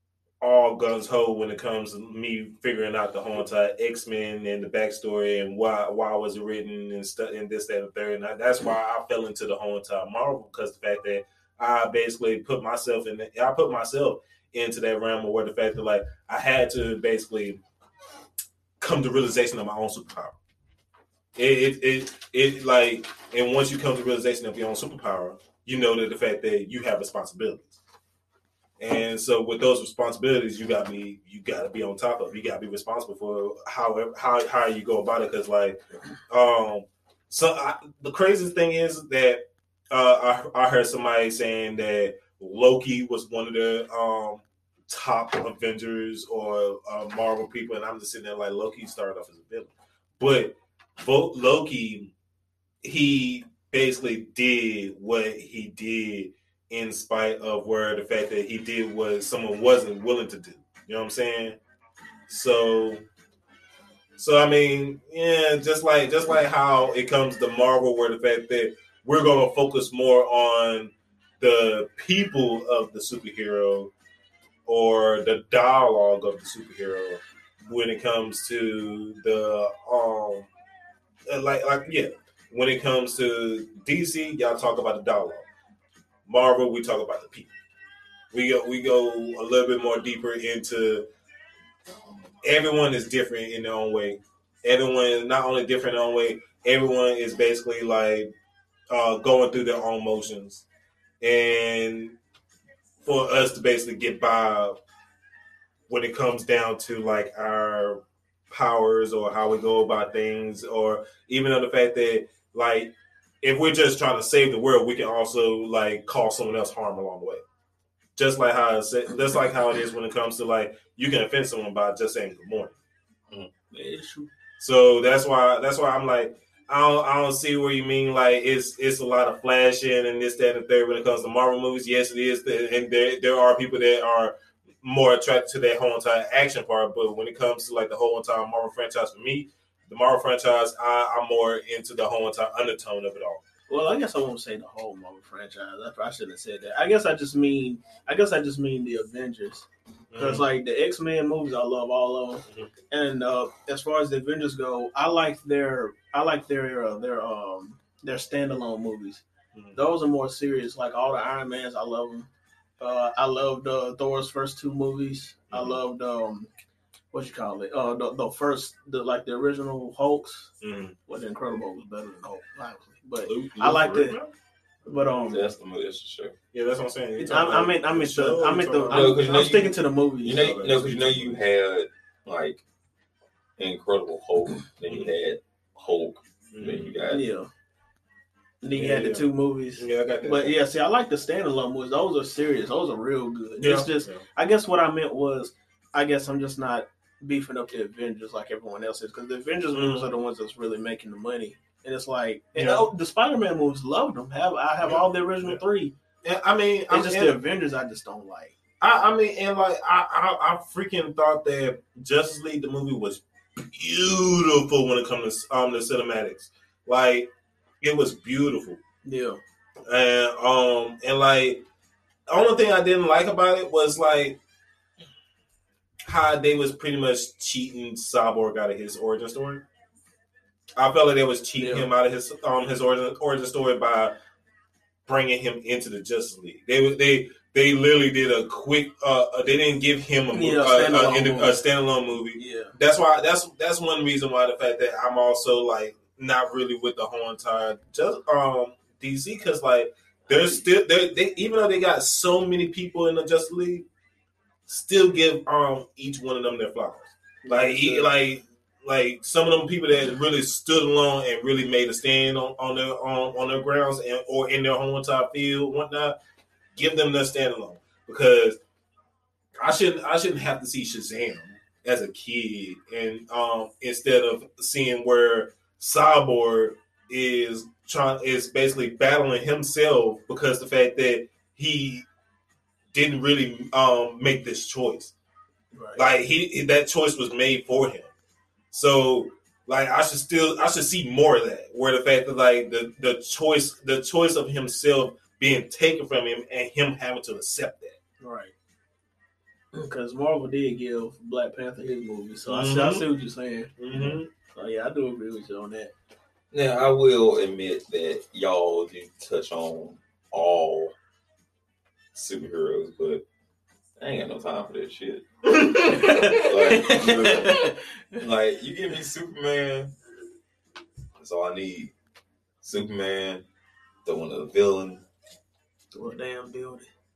all guns ho when it comes to me figuring out the whole entire X Men and the backstory and why why was it written and stuff and this that and the third. And I, that's why I fell into the whole entire Marvel because the fact that I basically put myself in the, I put myself into that realm where the fact that like I had to basically come to realization of my own superpower. It it it, it like and once you come to realization of your own superpower, you know that the fact that you have responsibilities. And so with those responsibilities, you got me. You got to be on top of. it. You got to be responsible for however how how you go about it. Because like, um, so I, the craziest thing is that uh, I I heard somebody saying that Loki was one of the um top Avengers or uh, Marvel people, and I'm just sitting there like Loki started off as a villain, but both Loki, he basically did what he did in spite of where the fact that he did what someone wasn't willing to do. You know what I'm saying? So, so I mean, yeah, just like just like how it comes to Marvel, where the fact that we're gonna focus more on the people of the superhero or the dialogue of the superhero when it comes to the um like like yeah when it comes to DC y'all talk about the dialogue Marvel, we talk about the people. We go we go a little bit more deeper into everyone is different in their own way. Everyone is not only different in their own way, everyone is basically like uh, going through their own motions. And for us to basically get by when it comes down to like our powers or how we go about things or even on the fact that like if we're just trying to save the world, we can also like cause someone else harm along the way. Just like how it's, just like how it is when it comes to like you can offend someone by just saying good morning. It's true. So that's why that's why I'm like I don't I don't see where you mean like it's it's a lot of flashing and this that and third when it comes to Marvel movies. Yes, it is, and there there are people that are more attracted to that whole entire action part. But when it comes to like the whole entire Marvel franchise, for me, the Marvel franchise, I, I'm more into the whole entire undertone of it all. Well, I guess I won't say the whole Marvel franchise. I, I shouldn't have said that. I guess I just mean, I guess I just mean the Avengers, Mm-hmm. because like the X Men movies, I love all of them. And uh, as far as the Avengers go, I like their, I like their, uh, their, um, their standalone movies. Mhm. Those are more serious. Like all the Iron Mans, I love them. Uh, I loved uh, Thor's first two movies. I Mhm. loved um, what you call it? Uh, the, the first, the like the original Hulks. Mhm. Well, the Incredible was better than Hulk, obviously. But Luke- I Luke like Rick- the- but um, That's the movie. That's the show. Yeah, that's what I'm saying. I'm, I'm in. I'm in. The, I'm in the. No, 'cause you I'm, know I'm you- sticking to the movies. You know, you know, 'cause you know, you had like Incredible Hulk, then you had Hulk, then you got Mm-hmm. yeah. And then you Yeah, had the yeah. two movies. Yeah, I got that. But yeah, see, I like the standalone movies. Those are serious. Those are real good. It's just, yeah. I guess what I meant was, I guess I'm just not beefing up the Avengers like everyone else is because the Avengers movies are the ones that's really making the money. And it's like, and Mm. Yeah. oh, the Spider-Man movies, love them. Have I have Yeah. all the original Yeah. three? And I mean, It's I'm just in- the Avengers I just don't like. I, I mean, and like I, I, I freaking thought that Justice League the movie was beautiful when it comes to um the cinematics. Like it was beautiful, Yeah. and um and like the only thing I didn't like about it was like how they was pretty much cheating Cyborg out of his origin story. I felt like they was cheating Yeah. him out of his um his origin origin story by bringing him into the Justice League. They was- they they literally did a quick. Uh, uh, they didn't give him a, movie, Yeah, a uh, uh, standalone in- movie. a standalone movie. Yeah. That's why. That's that's one reason why the fact that I'm also like not really with the whole entire just um DC because like there's still they, they even though they got so many people in the Justice League, still give um each one of them their flowers. Like he, like like some of them people that really stood alone and really made a stand on, on their on, on their grounds and or in their home entire field whatnot, give them their stand alone because I shouldn't I shouldn't have to see Shazam as a kid and um instead of seeing where Cyborg is trying is basically battling himself because the fact that he didn't really um make this choice Right. like he that choice was made for him. So like I should still I should see more of that. Where the fact that like the the choice the choice of himself being taken from him and him having to accept that. Right. Because Marvel did give Black Panther his movie, so I, see, I Mm-hmm. Mhm. see what you're saying. Mm-hmm. So yeah, I do agree with you on that. Now I will admit that y'all do touch on all superheroes, but I ain't got no time for that shit. Like you give me Superman, that's all I need. Superman, throw in a villain, Throw a damn building.